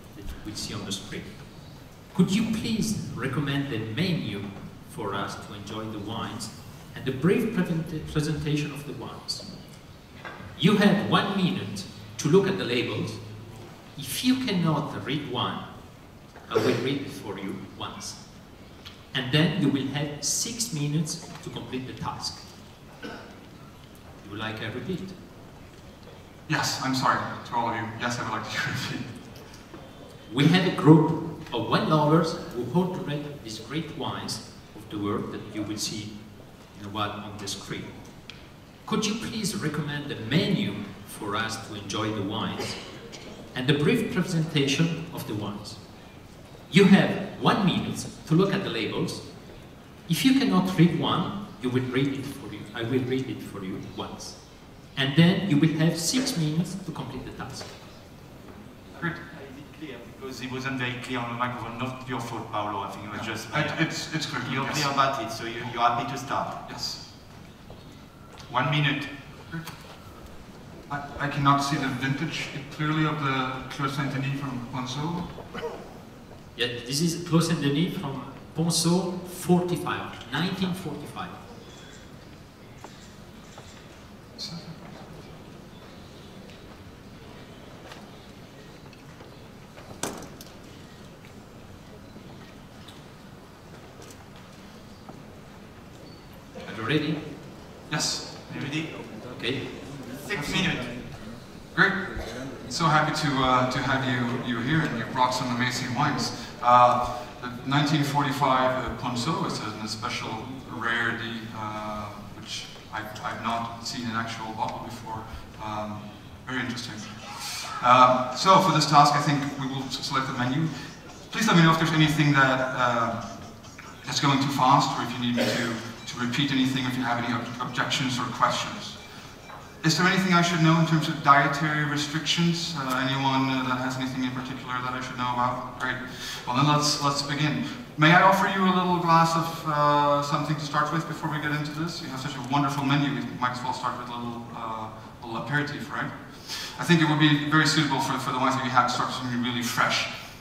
that we see on the screen. Could you please recommend the menu for us to enjoy the wines and the brief presentation of the wines? You have one minute to look at the labels. If you cannot read one, I will read it for you once. And then you will have six minutes to complete the task. You would like I repeat? Yes, I'm sorry to all of you. Yes, I would like to repeat. We have a group of wine lovers who hold to rate these great wines of the world that you will see in a while on the screen. Could you please recommend the menu for us to enjoy the wines and a brief presentation of the wines? You have one minute to look at the labels. If you cannot read one, you will read it for you. I will read it for you once. And then you will have six minutes to complete the task. Great because it wasn't very clear on the microphone. Not your fault, Paolo. I think it was just. It, it's it's clear. You're yes. clear about it, so you, you're happy to start. Yes. One minute. I, I cannot see the vintage clearly of the Clos Saint Denis from Ponsot. Yeah, this is Clos Saint Denis from Ponsot 45, 1945. Ready? Yes. Ready? Okay. Six minutes. Great. So happy to uh, to have you you here, and you brought some amazing wines. Uh, the 1945 uh, Ponsot is a special rarity, uh, which I've, I've not seen an actual bottle before. Um, very interesting. Uh, so for this task, I think we will select the menu. Please let me know if there's anything that uh, that's going too fast, or if you need me to repeat anything if you have any ob objections or questions. Is there anything I should know in terms of dietary restrictions? Uh, anyone uh, that has anything in particular that I should know about? Great. Well, then let's let's begin. May I offer you a little glass of uh, something to start with before we get into this? You have such a wonderful menu. We might as well start with a little, uh, little aperitif, right? I think it would be very suitable for, for the ones that you have to start with something really fresh